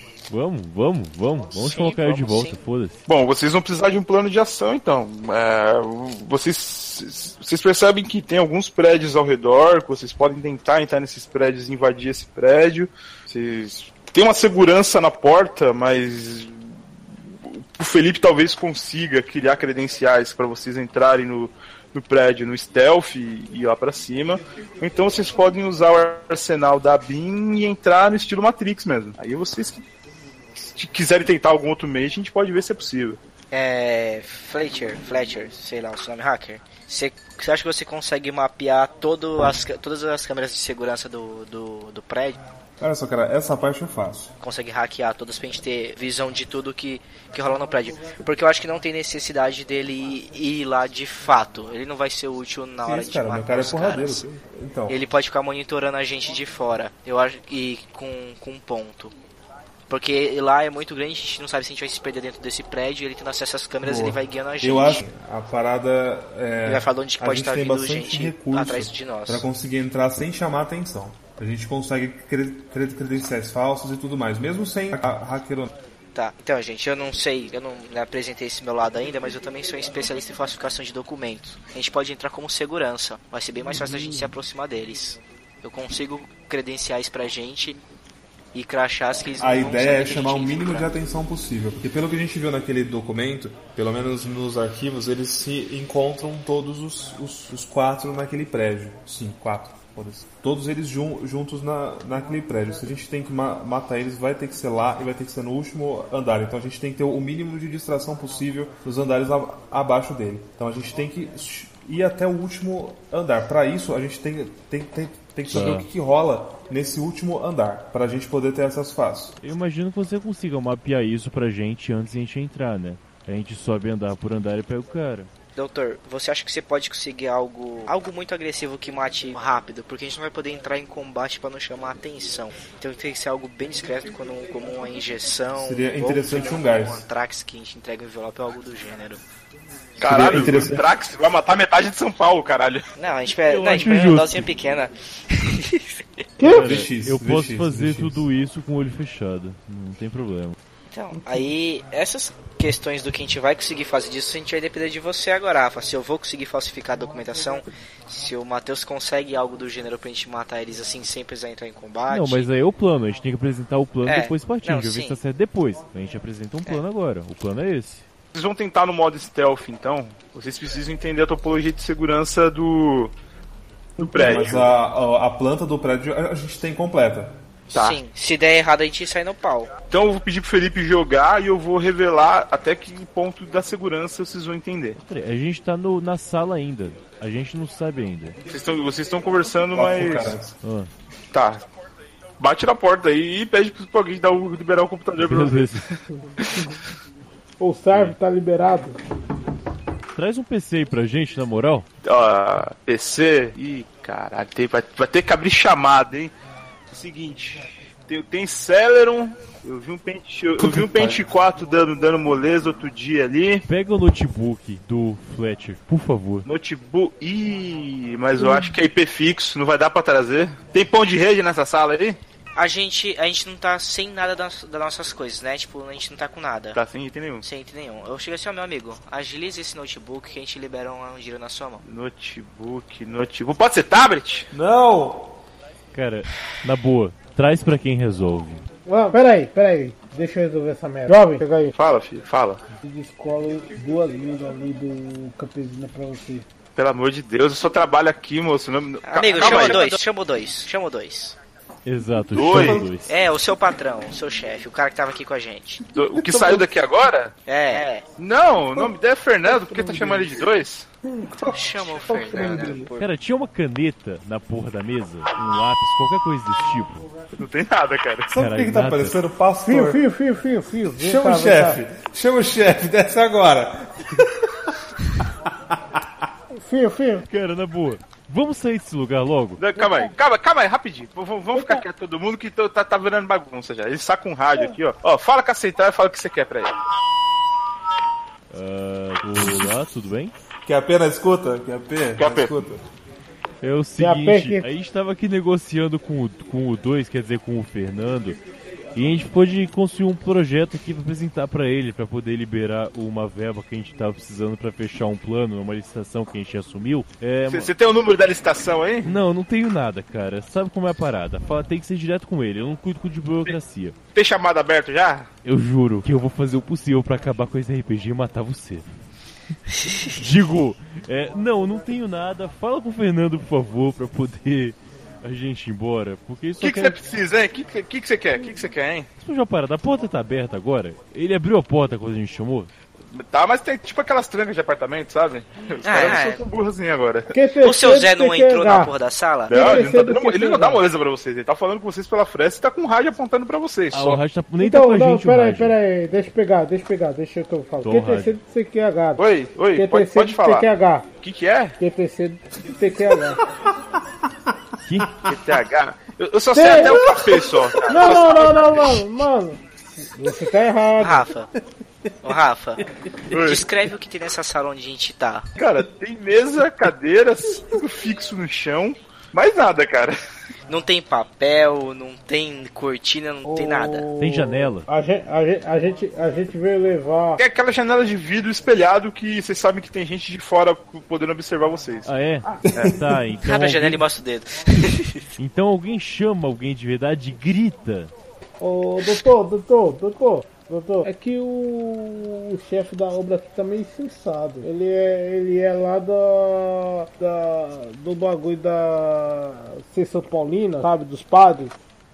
Vamos, vamos, vamos. Vamos Sim, colocar ele de vamos, volta, sim. foda-se. Bom, vocês vão precisar de um plano de ação, então. É, vocês, vocês percebem que tem alguns prédios ao redor, que vocês podem tentar entrar nesses prédios e invadir esse prédio. Vocês, tem uma segurança na porta, mas o Felipe talvez consiga criar credenciais para vocês entrarem no, no prédio, no stealth e ir lá para cima. Ou então vocês podem usar o arsenal da BIM e entrar no estilo Matrix mesmo. Aí vocês que se quiserem tentar algum outro meio, a gente pode ver se é possível. É. Fletcher, Fletcher, sei lá, o seu nome é hacker. Você, você acha que você consegue mapear todo as, ca- todas as câmeras de segurança do, do, do prédio? Olha só, cara, essa parte eu faço. Consegue hackear todas pra gente ter visão de tudo que, que rola no prédio? Porque eu acho que não tem necessidade dele ir lá de fato. Ele não vai ser útil na Que hora isso, de cara, matar meu cara é os porradeiro. caras. Então, Ele pode ficar monitorando a gente de fora. Eu acho e com com um ponto. Porque lá é muito grande, a gente não sabe se a gente vai se perder dentro desse prédio. Ele tendo acesso às câmeras, Boa. ele vai guiando a gente. eu acho que a parada é. Ele vai falar onde que pode a gente estar tem vindo bastante gente recurso atrás de nós. Pra conseguir entrar sem chamar atenção. A gente consegue cre- cre- credenciais falsos e tudo mais, mesmo sem a, a hacker. Tá. Então, gente, eu não sei, eu não me apresentei esse meu lado ainda, mas eu também sou um especialista em falsificação de documentos. A gente pode entrar como segurança. Vai ser bem mais fácil a gente se aproximar deles. Eu consigo credenciais pra gente e crachás que eles A não vão ideia saber é que a chamar o gente mínimo entra. de atenção possível, porque pelo que a gente viu naquele documento, pelo menos nos arquivos, eles se encontram todos os, os- os quatro naquele prédio. Sim, quatro. foda-se. Todos eles jun- juntos na, naquele prédio. Se a gente tem que ma- matar eles, vai ter que ser lá e vai ter que ser no último andar. Então a gente tem que ter o mínimo de distração possível nos andares a- abaixo dele. Então a gente tem que sh- ir até o último andar. Para isso, a gente tem, tem, tem, tem que saber Tá. o que, que rola nesse último andar, para a gente poder ter acesso fácil. Eu imagino que você consiga mapear isso pra gente antes de a gente entrar, né? A gente sobe andar por andar e pega o cara. Doutor, você acha que você pode conseguir algo algo muito agressivo que mate rápido? Porque a gente não vai poder entrar em combate pra não chamar a atenção. Então tem que ser algo bem discreto, como, como uma injeção. Seria ou interessante um um gás. antrax que a gente entrega um envelope ou algo do gênero. Caralho, interessante. o Trax vai matar metade de São Paulo, caralho. Não, a gente pega, Eu não, a gente acho pega uma justo. dosinha pequena. VX, eu posso VX. fazer tudo isso com o olho fechado. Não tem problema. Então, aí essas questões do que a gente vai conseguir fazer disso, a gente vai depender de você agora, Rafa. Se eu vou conseguir falsificar a documentação, se o Matheus consegue algo do gênero pra gente matar eles assim sem precisar entrar em combate. Não, mas aí é o plano. A gente tem que apresentar o plano Ah, É, e depois partir. não, A gente vai ver se sim. É. tá certo depois. A gente apresenta um plano agora. O plano é esse. Vocês vão tentar no modo stealth, então. Vocês precisam entender a topologia de segurança do, do Mas prédio. a, a, a planta do prédio a a gente tem completa. Tá. Sim, se der errado a gente sai no pau. Então eu vou pedir pro Felipe jogar e eu vou revelar até que ponto da segurança vocês vão entender. Peraí, A gente tá no, na sala ainda. A gente não sabe ainda. Vocês estão vocês estão conversando, Ó, mas. cara, Ah, Tá. Bate na porta aí e pede pra alguém dar o- liberar o computador pra vocês. beleza. O serve tá liberado. Traz um PC aí pra gente, na moral. Ó, PC. Ih, caralho, tem, vai, vai ter que abrir chamada, hein? É o seguinte, tem, tem Celeron, eu vi um Pente, eu, eu vi um Pente 4 dando, dando moleza outro dia ali. Pega o notebook do Fletcher, por favor. Notebook. Ih, mas eu acho que é IP fixo, não vai dar pra trazer. Tem pão de rede nessa sala aí? A gente, a gente não tá sem nada das, das nossas coisas, né? Tipo, a gente não tá com nada. Tá sem item nenhum. Sem item nenhum. Eu chego assim, ó, meu amigo, agiliza esse notebook que a gente libera um, um giro na sua mão. Notebook, notebook. Pode ser tablet? Não! Cara, na boa, traz pra quem resolve. Ah, peraí, peraí. Deixa eu resolver essa merda. Jovem, chega aí. Fala, filho, fala. Eu descolo duas linhas ali do campesina pra você. Pelo amor de Deus, eu só trabalho aqui, moço. Não... Amigo, Tá, Calma chama aí. dois, chama dois, chama dois. Exato, Dois. chama dois. É, o seu patrão, o seu chefe, o cara que tava aqui com a gente. Do- O que saiu daqui agora? É, é. Não, o nome dele é Fernando, por que tá chamando ele de dois? chama o Fernando. por- Cara, tinha uma caneta na porra da mesa, um lápis, qualquer coisa desse tipo. Não tem nada, cara. Sabe o Caralho, que, que tá nada. aparecendo? Pastor. Fio, fio, fio, fio, fio. Vem Chama cá, o vem cá. chefe. Chama o chefe, desce agora. Fio, fio. Cara, na boa, vamos sair desse lugar logo? Não, calma aí, calma, calma aí, rapidinho. V- v- Vamos ficar quieto todo mundo que tô- tá, tá virando bagunça já. Ele saca um rádio aqui, ó. Ó, fala com a central e fala o que você quer pra ele. Ah, olá, tudo bem? Quer a pena escuta? Quer a pena? Quer a pena. escuta? É o a seguinte, perca. a gente tava aqui negociando com o, com o dois, quer dizer, com o Fernando, e a gente pôde construir um projeto aqui pra apresentar pra ele, pra poder liberar uma verba que a gente tava precisando pra fechar um plano, uma licitação que a gente assumiu. É, Você você tem o número da licitação aí? Não, não tenho nada, cara. Sabe como é a parada? Fala, tem que ser direto com ele. Eu não cuido de burocracia. Tem chamada aberto já? Eu juro que eu vou fazer o possível pra acabar com esse RPG e matar você. Digo, é, não, não tenho nada. Fala com o Fernando, por favor, pra poder a gente ir embora. Porque isso O é que, que você precisa, hein? O que, que, que que você quer? O que, que você quer, hein? Fugiu a parada. A porta tá aberta agora? Ele abriu a porta quando a gente chamou? Tá, mas tem tipo aquelas trancas de apartamento, sabe? Os Ah, caras é. são burrozinhos agora. Que O seu terceiro Zé não você entrou quer na dar? porra da sala? Não, ele não, tá terceiro dando, que ele não dá tem, moleza pra vocês, ele tá falando com vocês pela fresta e tá com o rádio apontando pra vocês. Ah, o só. rádio tá, nem tá Então, com a não, gente, o peraí, rádio. peraí. Deixa eu pegar, deixa eu pegar, deixa eu que eu falo. Tô, Que rádio. terceiro você quer agarrar? Oi, oi, pode, Que pode terceiro falar. você quer agarrar? O que, que é? Que terceiro você quer agarrar? TH? Eu, eu só sei até o café só. cara. Não, não, não, não, mano, mano. Você tá errado. Rafa. Ô Rafa, descreve o que tem nessa sala onde a gente tá. Cara, tem mesa, cadeira, cinto fixo no chão, mais nada, cara. Não tem papel, não tem cortina, não tem nada. Tem janela? A gente, a, gente, a, gente, a gente veio levar. É aquela janela de vidro espelhado que vocês sabem que tem gente de fora podendo observar vocês. Ah, é? Tá, então. Abre a janela Alguém, e mostra o dedo. então alguém chama alguém de verdade e grita. Ô, doutor, doutor, doutor, doutor. É que o, o chefe da obra aqui tá meio insensado. Ele é, ele é lá da, da. do bagulho da. Sessão Paulina, sabe? Dos padres.